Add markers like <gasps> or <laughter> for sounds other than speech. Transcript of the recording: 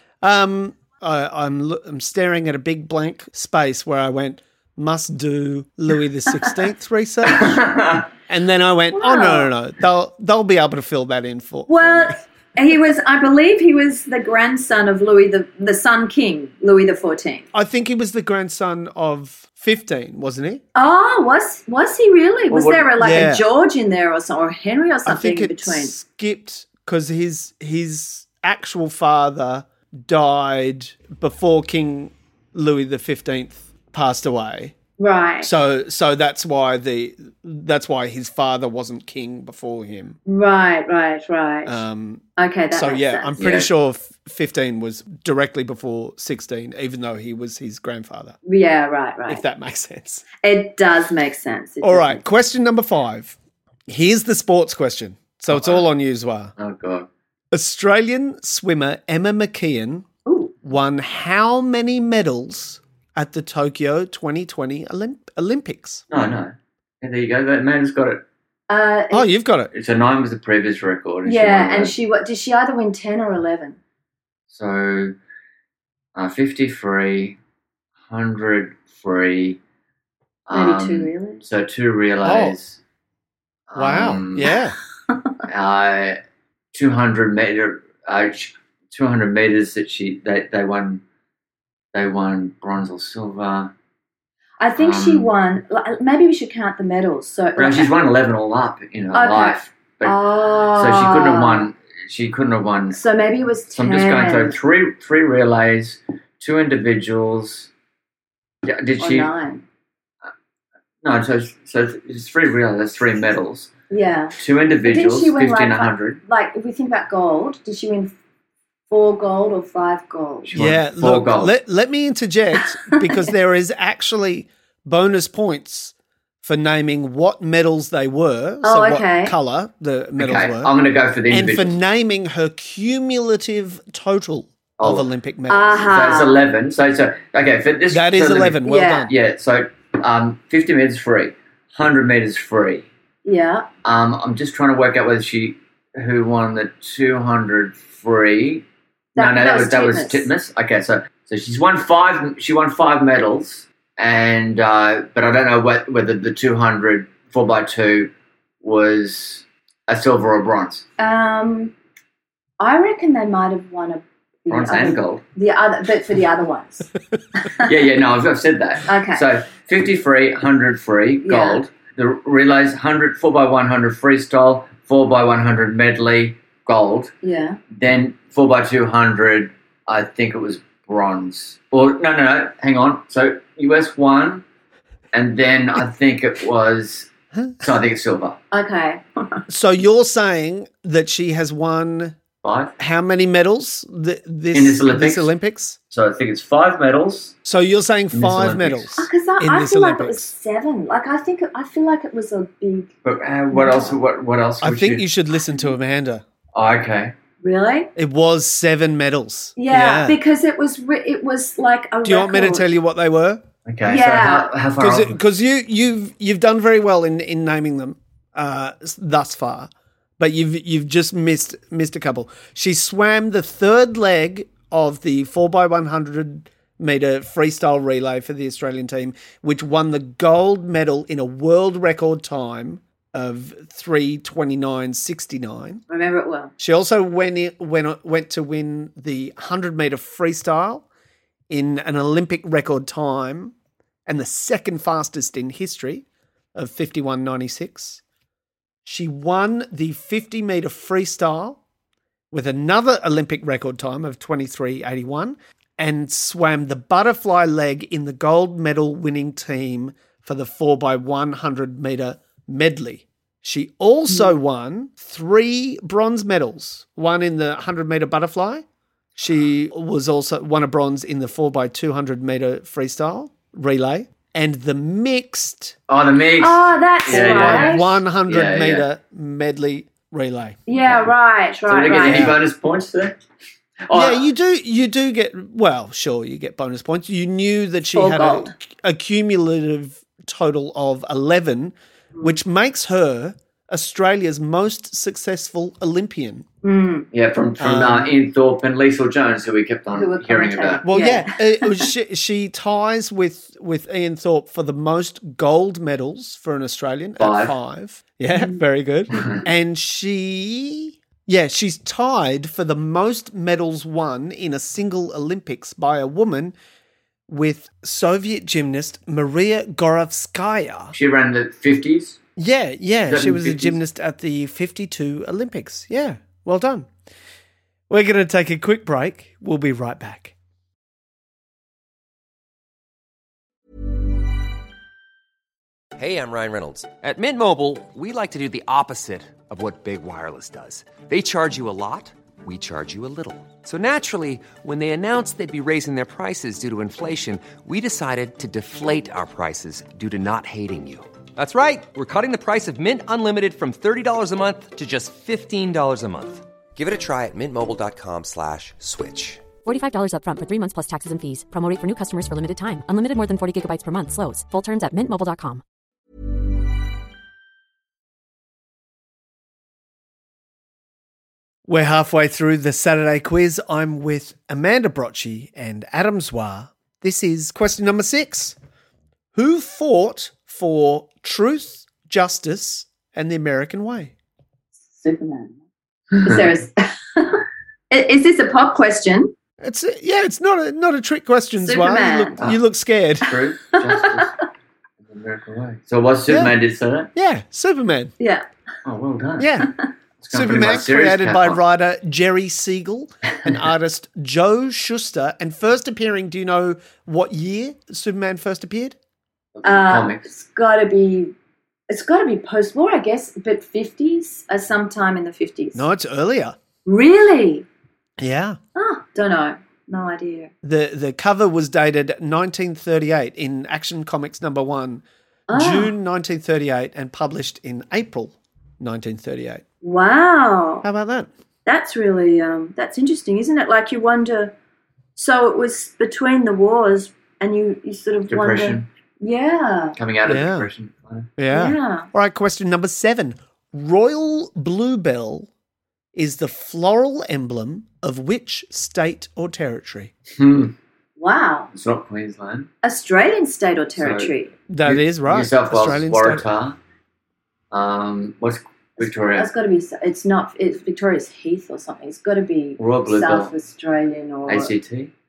Um, I, I'm, lo- I'm staring at a big blank space where I went, must do Louis XVI research. and then I went, oh, no, no, no. They'll, they'll be able to fill that in for. for Well, me." he was, I believe, he was the grandson of Louis the the Sun King, Louis the Fourteenth. I think he was the grandson of 15, wasn't he? Oh, was was he really? Was Well, what- there a, like Yeah. a George in there or some, or Henry or I something think in it between? skipped because his his actual father died before King Louis the Fifteenth passed away. Right, So so that's why the that's why his father wasn't king before him. right, right, right. Um, okay, that so makes yeah, sense. I'm pretty Yeah. sure f- fifteen was directly before sixteen, even though he was his grandfather. yeah, right, right. If that makes sense. it does make sense. It All does right, question number five. Here's the sports question. So it's all on you, Zwar. Oh god. Australian swimmer Emma McKeon make- Ooh, won how many medals at the Tokyo 2020 Olymp- Olympics? No, Oh, no. Yeah, there you go. That man's got it. uh, Oh, you've got it. It's a nine was the previous record. she won yeah, and that. she what? Did she either win ten or eleven? So, uh, 53, 100 free. Maybe um, two, really. So two relays. Oh, Wow. Um, yeah. Uh, 200 meter, uh, sh- 200 meters that she they, they won. They won bronze or silver. I think she um, won. Like, maybe we should count the medals. So Well, she's won 11 all up in her Okay. life. But, Oh, So she couldn't have won. she couldn't have won. So maybe it was So 10. I'm just going through three three relays, two individuals. Yeah, did or she? nine. No, so so it's three relays, that's three medals, Yeah. two But individuals, fifteen like, hundred. fi- like, if we think about gold, did she win four gold or five gold? She won Yeah, four look, gold. let, let me interject because there is actually bonus points for naming what medals they were, Oh, so okay. what colour the medals okay, were, I'm going to go for the and for individuals. naming her cumulative total of Oh. Olympic medals. Aha. so it's eleven. So so okay for this. That is so the- 11. Well Yeah. done. Yeah, so um, fifty meters free, hundred meters free. Yeah. Um, I'm just trying to work out whether she who won the 200 free. That- no, no, that that, was was that was Titmus. Titmus. Okay, so so she's won five. She won five medals, and uh, but I don't know what, whether the 200 four by two was a silver or bronze, Um, I reckon they might have won a the bronze other, and gold. The other, but for the <laughs> other ones. yeah, yeah. No, I've, I've said that. Okay. So 50 free, 100 free, Yeah. gold. The relays 100 4 by 100 freestyle, 4 by 100 medley, gold. yeah. Then four by two hundred, I think it was bronze. Or no, no, no. Hang on. So US won, and then I think <laughs> it was. So I think it's silver. Okay. So you're saying that she has won Five. how many medals th- this, In this Olympics? Olympics? So I think it's five medals. So you're saying In this five Olympics. medals. Because Oh, I, In I this feel like it was Olympics. seven. Like I think I feel like it was a big. But uh, what else? What what else? I would think you should listen to Amanda. Oh, okay. Really? It was seven medals. Yeah, because it was re- it was like a. Do you want me to tell you what they were? Okay. Yeah. So how, how far? off- because you you've you've done very well in in naming them uh s- thus far but you've you've just missed missed a couple she swam the third leg of the 4x100 meter freestyle relay for the australian team which won the gold medal in a world record time of 329.69 Remember it well. she also went in, went went to win the 100 meter freestyle in an Olympic record time and the second fastest in history of 51.96. She won the 50 meter freestyle with another Olympic record time of 23.81 and swam the butterfly leg in the gold medal winning team for the 4x100 meter medley. She also Hmm. won three bronze medals, one in the 100 meter butterfly. She <gasps> was also won a bronze in the 4x200 meter freestyle relay and the mixed oh, the mix. Oh, that's Yeah, right. yeah. Yeah, 100 Yeah, yeah. meter medley relay. right, right, so did I get right. any bonus points there? Oh, yeah, you do. You do get well. Sure, you get bonus points. You knew that she Oh, Four had gold. a, a cumulative total of eleven, Hmm. which makes her Australia's most successful Olympian. Mm. yeah, from from Um, uh, Ian Thorpe and Liesl Jones, who we kept on Who were hearing commentating. about. Well, yeah, Yeah. it- it was- she, she ties with with Ian Thorpe for the most gold medals for an Australian at Five. five. Yeah, very good. and she, yeah, she's tied for the most medals won in a single Olympics by a woman with Soviet gymnast Maria Gorovskaya. She ran the fifties. Yeah, yeah. That She in was a 50s? gymnast at the 52 Olympics. Yeah, well done. We're going to take a quick break. We'll be right back. Hey, I'm Ryan Reynolds. At Mint Mobile, we like to do the opposite of what Big Wireless does. They charge you a lot, we charge you a little. So naturally, when they announced they'd be raising their prices due to inflation, we decided to deflate our prices due to not hating you. That's right. We're cutting the price of Mint Unlimited from $30 a month to just $15 a month. Give it a try at mintmobile.com slash switch. $45 upfront for three months plus taxes and fees. Promo rate for new customers for limited time. Unlimited more than 40 gigabytes per month. Slows. Full terms at mintmobile.com. We're halfway through the Saturday quiz. I'm with Amanda Brocci and Adam Zwar. This is question number six. Who fought for truth, justice, and the American way? Superman. Is there <laughs> a- is this a pop question? It's a, yeah, it's not a not a trick question, Zwar. You Superman. Oh. look, you look scared. <laughs> True. Justice. American way. So what Superman did say that? Yeah, Superman. Yeah. Oh, well done. Yeah. <laughs> It's gonna be my Supermax, series created by catalog. writer Jerry Siegel and <laughs> artist Joe Schuster, and first appearing. Do you know what year Superman first appeared? Uh, Comics. It's got to be. It's got to be post-war, I guess, but fifties, uh, sometime in the fifties. No, it's earlier. Really? Yeah. Ah, don't know. No idea. The the cover was dated 1938 in Action Comics number 1, Ah. June 1938 and published in April 1938. Wow, How about that? that's really um, that's interesting, isn't it? Like you wonder. So it was between the wars, and you you sort of Depression. wonder. Yeah. Coming out of Yeah. depression. Yeah. Yeah. All right, question number 7. Royal bluebell is the floral emblem of which state or territory? Hmm. Wow. It's not Queensland. Australian state or territory? That is New- right. New South Wales, Australian state. Waratah. Um, what's Victoria? That's got to be. It's not. It's Victoria's Heath or something. It's got to be Royal Blue South Bell. Australian or ACT?